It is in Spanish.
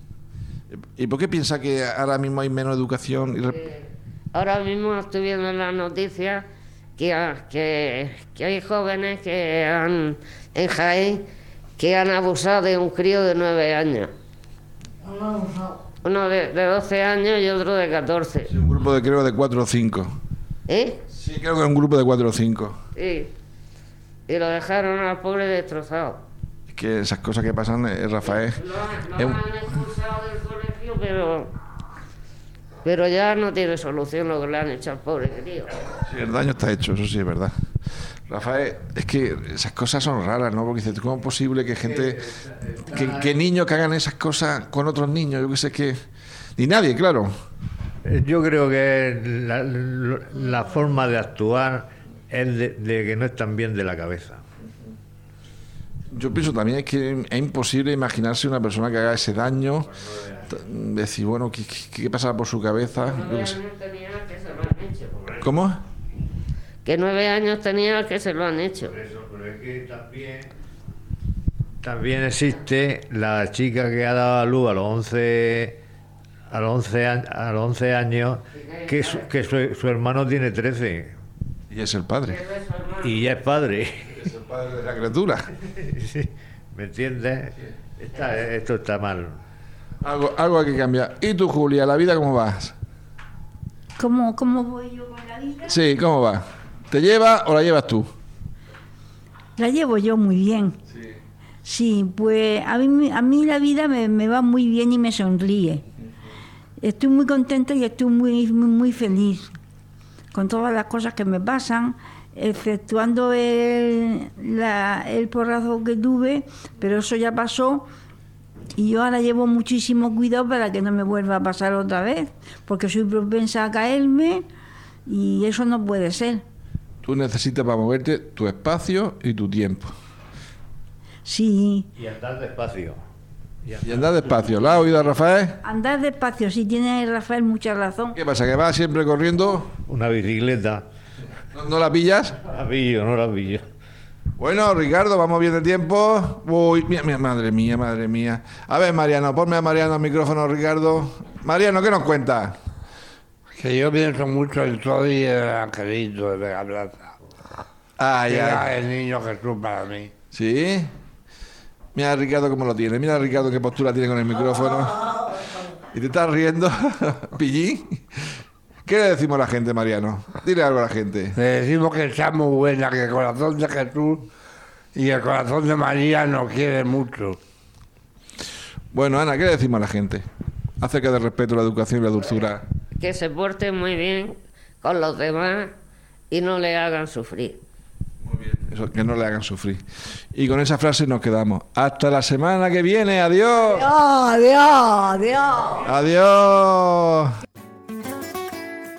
¿Y por qué piensa que ahora mismo hay menos educación? y re- Ahora mismo estoy viendo en las noticias que, ha- que, que hay jóvenes que han, en Jaén que han abusado de un crío de nueve años. Uno de, de 12 años y otro de 14. Un grupo de creo de 4 o 5. ¿Eh? Sí, creo que es un grupo de 4 o 5. Sí. Y lo dejaron al pobre destrozado. Es que esas cosas que pasan, eh, Rafael. Lo, han- lo Es Eh, un- han expulsado del colegio, pero. Pero ya no tiene solución lo que le han hecho al pobre crío. Sí, el daño está hecho, eso sí es verdad. Rafael, es que esas cosas son raras, ¿no? Porque dices, ¿cómo es posible que gente, que, que niños que hagan esas cosas con otros niños? Yo qué sé, es que... Ni nadie, claro. Eh, Yo creo que la, lo- la forma de actuar es de, de que no están bien de la cabeza. Yo pienso también es que es imposible imaginarse una persona que haga ese daño, t- decir, bueno, ¿qué, qué, qué pasaba por su cabeza? Yo qué Ah, sé. años tenía que se lo han hecho. ¿Cómo? Que nueve años tenía que se lo han hecho. pero es que también... También existe la chica que ha dado a luz a los 11, a los 11, a- a los 11 años, que, su, que su- su hermano tiene 13 Y es el padre. y ya es padre. Es el padre de la criatura. ¿Me entiendes? Está- esto está mal. Algo, algo hay que cambiar. ¿Y tú, Julia, la vida cómo vas? ¿Cómo, cómo voy yo con la vida? Sí, ¿cómo va? ¿Te lleva o la llevas tú? La llevo yo muy bien. Sí. pues a mí, me- a mí la vida me, me va muy bien y me sonríe. Estoy muy contenta y estoy muy, muy, muy feliz con todas las cosas que me pasan, exceptuando el, la- el porrazo que tuve, pero eso ya pasó. Y yo ahora llevo muchísimo cuidado para que no me vuelva a pasar otra vez, porque soy propensa a caerme y eso no puede ser. Tú necesitas para moverte tu espacio y tu tiempo. Sí, Y andar despacio. Y andar despacio. ¿La has oído a Rafael? Andar despacio, si tiene Rafael mucha razón. ¿Qué pasa? ¿Que vas siempre corriendo? Una bicicleta. ¿No, no la pillas? La pillo, no la pillo. Bueno, Ricardo, vamos bien de tiempo. Uy, mira, mira, madre mía, madre mía. A ver, Mariano, ponme a Mariano al micrófono, Ricardo. Mariano, ¿qué nos cuenta? Que yo pienso mucho en todo y en el angelito de Vega Plaza. Ay, Era ay. el niño Jesús para mí. ¿Sí? Mira a Ricardo cómo lo tiene. Mira a Ricardo qué postura tiene con el micrófono. ¿Y te estás riendo, Pillín? ¿Qué le decimos a la gente, Mariano? Dile algo a la gente. Le decimos que está muy buena, que el corazón de Jesús y el corazón de María nos quiere mucho. Bueno, Ana, ¿qué le decimos a la gente? Acerca del respeto, la educación y la dulzura. Que se porten muy bien con los demás y no le hagan sufrir. Eso, que no le hagan sufrir. Y con esa frase nos quedamos. Hasta la semana que viene. Adiós. Dios, Dios, Dios. Adiós.